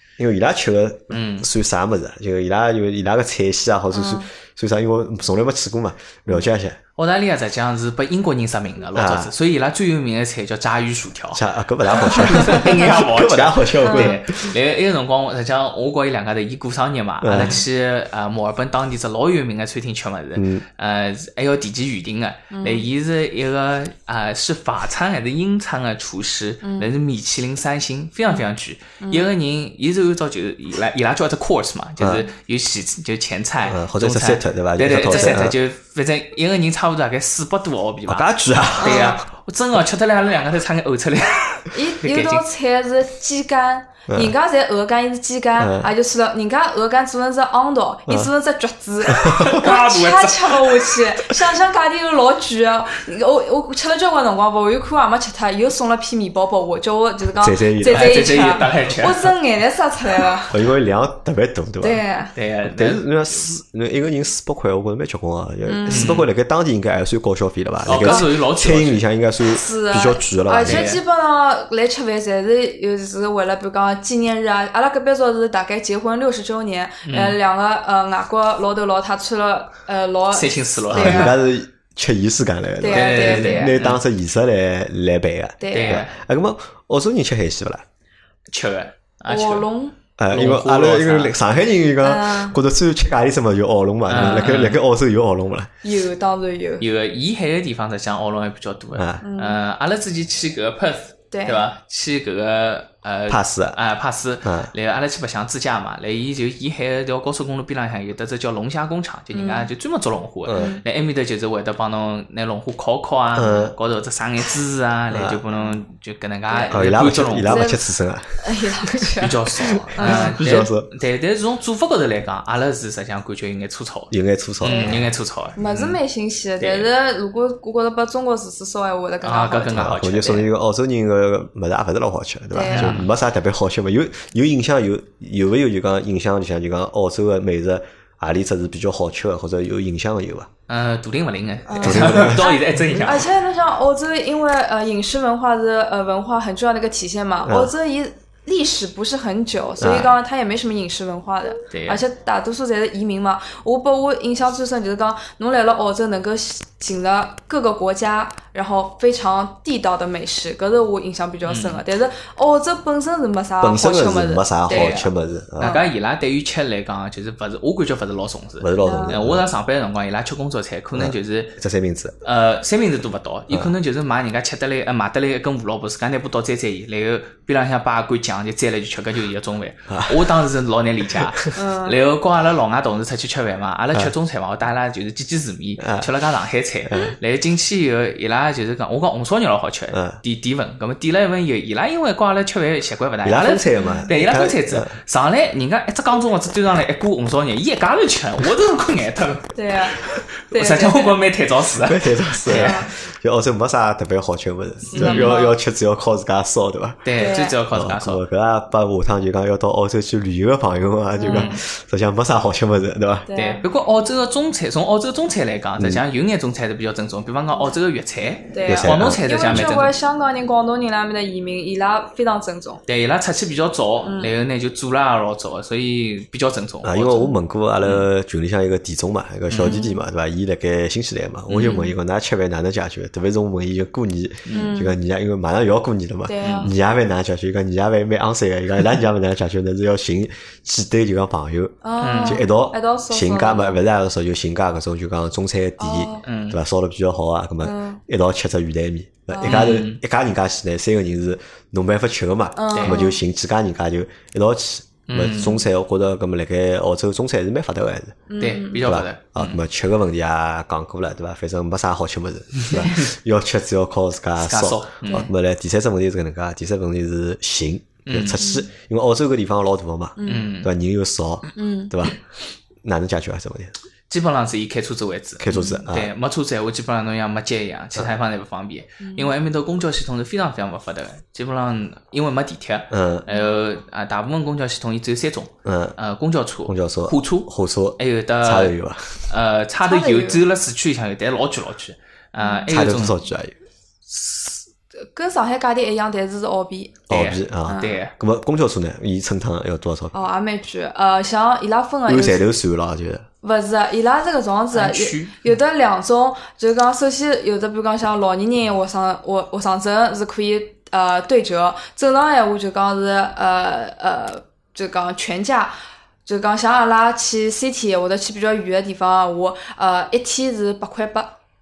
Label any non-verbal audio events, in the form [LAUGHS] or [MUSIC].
因为伊拉吃个嗯算啥物事啊？就伊拉有伊拉个菜系啊，或者嗯算算啥？因为我从来没去过嘛，了解一下。澳大利亚实际上是被英国人殖民的，老早啊子，所以伊拉最有名的菜叫炸鱼薯条。吃啊，搿勿大好吃，一眼也勿好吃搿勿大好吃，我觉着。对，啊来埃个辰光，实际上我和伊两家头，伊过生日嘛，嗯阿拉去呃墨尔本当地只老有名个餐厅吃物嗯事，呃还要提前预定个。来，伊是一个呃是法餐还是英餐个厨师，嗯但是米其林三星，非常非常贵。一个人，伊是按照就是伊拉伊拉叫一只 course 嘛，就是有前就前菜嗯，或者中一只餐 set，对吧对对，一一只只套餐 set 就反正一个人差不多大概四百多澳币勿吧。大贵 [LAUGHS] 啊！对呀，我真个吃得来阿拉两家头差眼呕出来。 [LAUGHS] 伊搿有道菜是鸡肝，人家侪鹅肝，伊是鸡嗯肝，哎也就算了。人家鹅肝做成只昂道，伊做成只橘 [LAUGHS] 子， [LAUGHS] 大我只吃也吃勿下去。想想价钿又老贵啊！我我吃了交关辰光，服务员看我也没吃脱，又送了片面包拨我，叫我就是讲宰宰宰宰伊哎伊宰宰伊打开吃，吃我真眼泪撒出来了。因为量特别大，对伐？对。对呀，但是你要四，你一个人四百块，我觉着蛮结棍啊！四百块辣盖当地应该还算高消费了吧？哦辣盖搿属于老餐贵饮里向应该算是啊比较贵了吧？而对且基本上来吃饭，侪是有是为了比如讲纪念日啊。阿拉搿边早是大概结婚六十周年，嗯呃，两个呃外国老头老太穿了呃老三清四落。对人啊家是吃仪式感来的，对吧啊对啊对啊拿当成仪式来来办个。对对啊啊，那么澳洲人吃海鲜勿啦？吃的，啊吃卧的。龙呃，龙因为虾阿拉咯一个啥上海人伊讲，嗯觉着最吃咖喱什么就澳龙嘛，嗯辣盖嗯辣盖澳洲有澳龙勿啦？有当 [LAUGHS] 然有，有个沿海个地方，实际上澳龙还比较多的。呃啊嗯，阿拉之前去搿个 Perth，嗯对伐？去搿个呃，帕斯啊，啊，帕斯，嗯然后阿拉去白相自驾嘛，然后伊就沿海一条高速公路边浪向有得只叫龙虾工厂，就人嗯家就专门做龙虾的，那埃面搭就是会得帮侬拿龙虾烤烤啊嗯，高头只撒眼芝士啊，然后就帮侬就搿能介哦，伊拉勿干吃只，龙伊虾拉勿吃刺身啊，伊拉个去比，[LAUGHS] 较少，嗯比较少但但但是从做法高头来讲，阿拉是实际上感觉有眼粗糙的，有眼粗糙。嗯，有眼粗糙的。么是蛮新鲜的。但对是如果我觉着把中国厨师烧闲话，会得更加啊，好搿吃。更加啊好，我就吃。说对明一个澳洲人个物事也勿是老好吃，对对伐？啊就没啥特别好吃嘛。有有印象有有没有就讲印象里向就讲澳洲个美食何里只是比较好吃个，或者有印象个有伐？嗯，哎大灵勿灵的，到现在一直 [LAUGHS] 印象。啊而且侬像澳洲，因为呃饮食文化是呃文化很重要的一个体现嘛，嗯澳洲伊历史不是很久，所以讲它也没什么饮食文化的，对而且大多数侪是移民嘛。我把我印象最深就是讲，侬来了澳洲能够进了各个国家，然后非常地道的美食，搿是我印象比较深的。但是澳洲本身是没啥啊好嗯本吃身物个事，是没啥好对啊吃物事，啊大家伊拉对于吃来讲，就是勿是，我感觉勿是老重视。勿是老重嗯呃要。我在上班的辰光，伊拉吃工作餐，可能就是只三明治，呃三明治都勿到，嗯伊可能就是买人家吃得来，呃买得来一根胡萝卜，自家拿把刀摘摘伊，然后边浪向摆一罐酱就摘了就吃，搿就是伊 [LAUGHS] 个中饭。啊我当时是老难理解。嗯然后跟阿拉老外同事出去吃饭嘛，阿拉吃中餐嘛，我带阿拉就是见见世面，嗯吃了家上海菜。然后进去以后，伊拉就是讲，我讲红烧肉老好吃嗯，点点份，咁么啊点了一份以后，伊拉因为跟阿拉吃饭习惯勿大，伊拉阿分菜嘛对，伊拉分菜伊制拉，上来人家一只缸中或者端上来一锅红烧肉，伊一家头吃，我都是困 [LAUGHS] 眼脱了。对呀、对实际上我觉着蛮太早死的。蛮台上是对的啊， [LAUGHS] 就澳洲没啥特别好吃物事，对吧嗯要要吃只要靠自家烧，对伐？对，对最主要靠自家啊，烧。搿个也把下趟就讲要到澳洲去旅游个朋友啊，就讲嗯实际上没啥好吃物事，对伐？对对，不过澳洲的中餐，从澳洲中餐来嗯讲，实际上有眼中餐是比较正宗，比方讲澳洲的粤菜、对呀、广东菜实因际上为蛮正交宗关。香港人、广东人那面的移民，伊拉非常正宗。对，伊拉出去比较早，嗯然后呢就做了也老早，所以比较正宗。啊，因为我问过阿嗯拉群里向一个弟总嘛，一个小弟弟嘛，对伐？伊辣盖新西兰嘛，我就问伊讲，㑚吃饭哪能解决？特别是我问伊就过年，就讲年夜，因为马上又要过年了嘛，嗯对啊年夜饭哪能解决？伊讲年夜饭蛮昂塞个，伊讲伊拉年夜饭哪能解决呢？是要寻几对就讲朋友，嗯就一道一道烧寻烧家肉嘛，勿是阿拉说就寻家搿种就讲中餐店哦，嗯对伐？烧了比较好啊，葛么嗯哦一道吃只鱼蛋面，对伐一家头嗯一家人家去呢，三个人是侬办法吃个嘛，嗯葛么就寻几家人家就一道去。咁嗯么中餐，我觉着咁么辣盖澳洲中餐还是蛮发达个，还是嗯对，比较对好伐的。？啊，咁么吃个问题也啊讲过了，对伐？反正没啥好吃物事，对伐？ [LAUGHS] 要吃只要靠自家嗯自家烧。烧啊，嗯咁么来第三只问题是搿能介，第三只问题是寻，就嗯出去，因为澳洲搿地方老大个嘛，对伐？人又少，嗯， [LAUGHS] 对伐？哪能解决啊？这问题？基本上是以开车子为主。嗯开车子啊，对，没车子闲话，基本上侬像没街一样，去啥地方侪勿方便。嗯因为埃面头公交系统是非常非常勿发达的，基本上因为没地铁，嗯还有啊，大部分公交系统伊只有三种，嗯，呃，公交车、公交车、火车，火车哎还有的差头啊有伐？呃，差头差头有有只有辣市区里向有，但老贵老贵。呃，还哎差头有一多种少句啊？有跟上海价钿一样，但是是澳币。澳对币啊。对，咁么公交车呢？伊乘趟要多少钞票？哦，也哎蛮贵。呃，像伊拉分个按有，站头算啦，就是勿是，伊拉是搿种子按区，有有的两种，就是讲首先有的，比如讲像老年人学生学学生证是可以呃对折，正常闲话就讲是呃呃，就讲全价。就讲像阿拉去 city 或者去比较远的地方闲话，呃，一天是八块八，